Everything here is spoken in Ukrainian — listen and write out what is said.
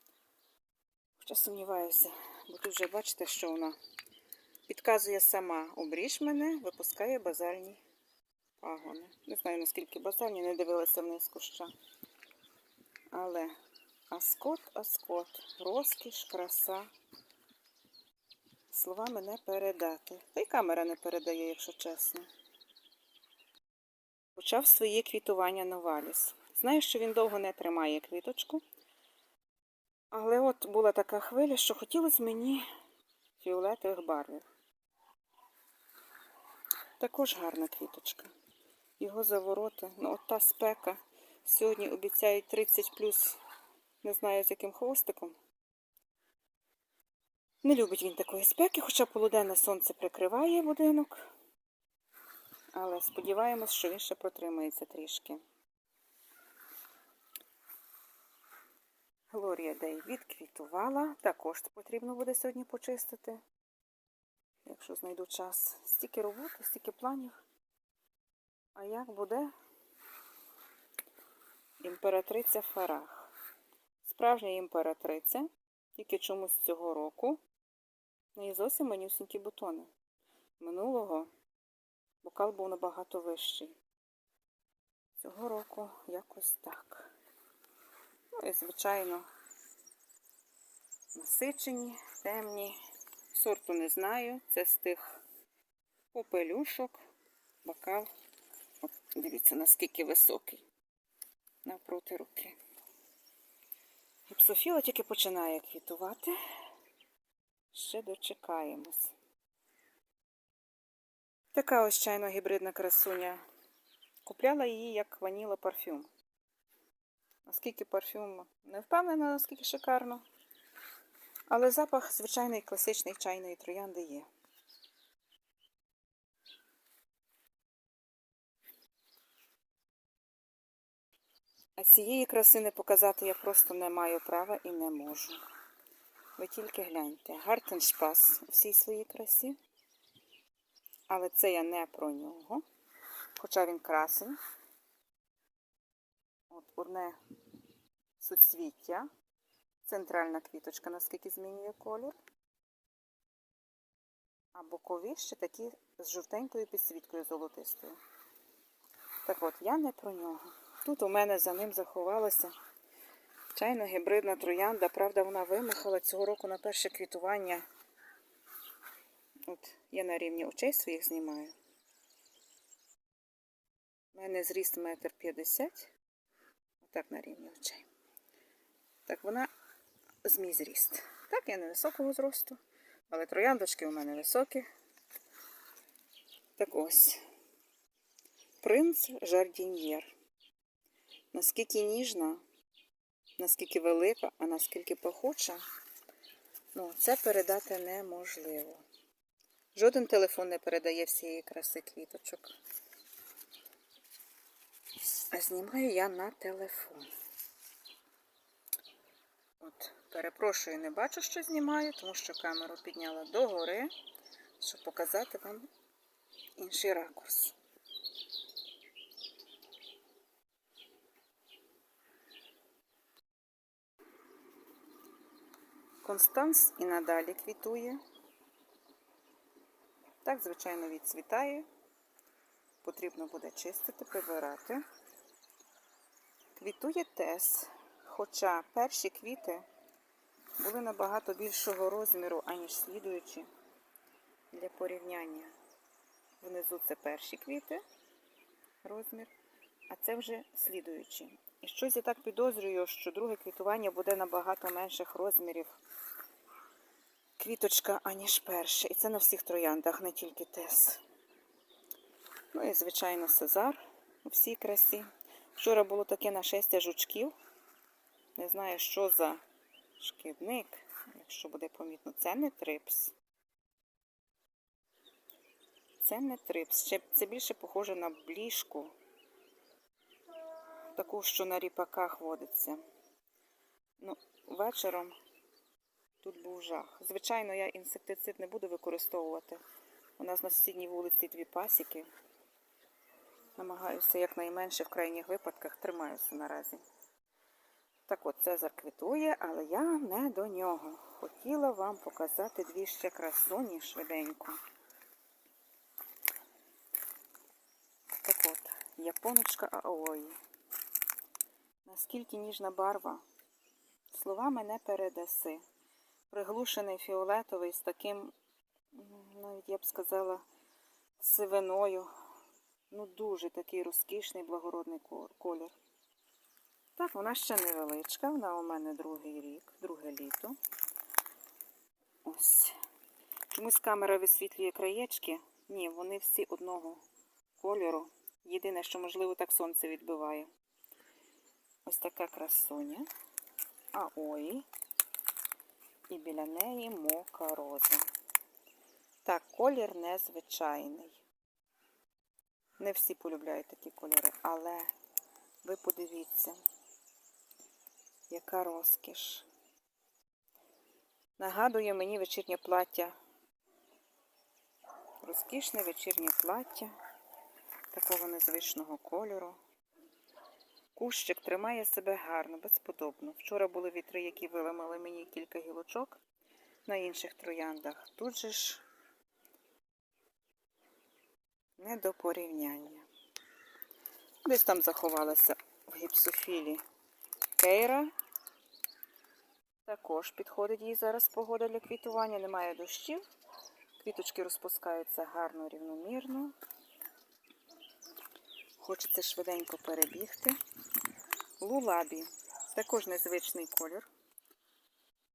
Хоча сумніваюся, бо тут вже бачите, що вона підказує сама обріж мене, випускає базальні пагони. Не знаю, наскільки базальні, не дивилася вниз куща. Але аскот, аскот, розкіш, краса. Словами не передати. Та й камера не передає, якщо чесно. Почав своє квітування Новаліс. Знаю, що він довго не тримає квіточку. Але от була така хвиля, що хотілося мені фіолетових барвів. Також гарна квіточка. Його завороти, ну от та спека. Сьогодні обіцяють 30 плюс, не знаю з яким хвостиком. Не любить він такої спеки, хоча полуденне сонце прикриває будинок. Але сподіваємось, що він ще протримається трішки. Глорія Дей відквітувала. Також потрібно буде сьогодні почистити, якщо знайду час. Стільки роботи, стільки планів. А як буде імператриця Фарах? Справжня імператриця, тільки чомусь цього року. В неї зовсім манюсінькі бутони. Минулого бокал був набагато вищий. Цього року якось так. Звичайно, насичені, темні. Сорту не знаю. Це з тих попелюшок, бокал. От дивіться, наскільки високий. Навпроти руки. Гіпсофіла тільки починає квітувати. Ще дочекаємось. Така ось чайно гібридна красуня. Купляла її як ваніла парфюм. Наскільки парфюм не впевнена, наскільки шикарно. Але запах звичайний класичний чайної троянди є. А цієї краси не показати я просто не маю права і не можу. Ви тільки гляньте. Гартеншпас у всій своїй красі. Але це я не про нього. Хоча він красень. От одне суцвіття. Центральна квіточка, наскільки змінює колір. А бокові ще такі з жовтенькою підсвіткою золотистою. Так от, я не про нього. Тут у мене за ним заховалася чайно гібридна троянда. Правда, вона вимахала цього року на перше квітування. От я на рівні очей своїх знімаю. У мене зріст метр п'ятдесят. Отак на рівні очей. Так, вона з мій зріст. Так, я не високого зросту, але трояндочки у мене високі. Так ось. Принц Жардін'єр. Наскільки ніжна, наскільки велика, а наскільки пахуча, ну, це передати неможливо. Жоден телефон не передає всієї краси квіточок. Знімаю я на телефон. От, перепрошую, не бачу, що знімаю, тому що камеру підняла догори, щоб показати вам інший ракурс. Констанс і надалі квітує. Так, звичайно, відцвітає. Потрібно буде чистити, прибирати. Квітує тес, хоча перші квіти були набагато більшого розміру, аніж слідуючі для порівняння. Внизу це перші квіти, розмір, а це вже слідуючі. І щось я так підозрюю, що друге квітування буде набагато менших розмірів квіточка, аніж перше. І це на всіх трояндах, не тільки тес. Ну і, звичайно, сезар у всій красі. Вчора було таке нашестя жучків. Не знаю, що за шкідник, якщо буде помітно, це не трипс. Це не трипс. Це більше похоже на бліжку. Таку, що на ріпаках водиться. Ну, вечором тут був жах. Звичайно, я інсектицид не буду використовувати. У нас на сусідній вулиці дві пасіки. Намагаюся якнайменше в крайніх випадках тримаюся наразі. Так от, Цезар квітує, але я не до нього. Хотіла вам показати дві ще красуні швиденько. Так от, японочка Аої. Наскільки ніжна барва, словами не передаси. Приглушений фіолетовий з таким, навіть я б сказала, сивиною. Ну, дуже такий розкішний, благородний колір. Так, вона ще невеличка, вона у мене другий рік, друге літо. Ось. Чомусь камера висвітлює краєчки. Ні, вони всі одного кольору. Єдине, що, можливо, так сонце відбиває. Ось така красуня. А ой. І біля неї мока роза. Так, колір незвичайний. Не всі полюбляють такі кольори, але ви подивіться, яка розкіш. Нагадує мені вечірнє плаття. Розкішне вечірнє плаття такого незвичного кольору. Кущик тримає себе гарно, безподобно. Вчора були вітри, які виламали мені кілька гілочок на інших трояндах. Тут же ж не до порівняння. Десь там заховалася в гіпсофілі кейра. Також підходить їй зараз погода для квітування, немає дощів. Квіточки розпускаються гарно, рівномірно. Хочеться швиденько перебігти. Лулабі. Також незвичний колір.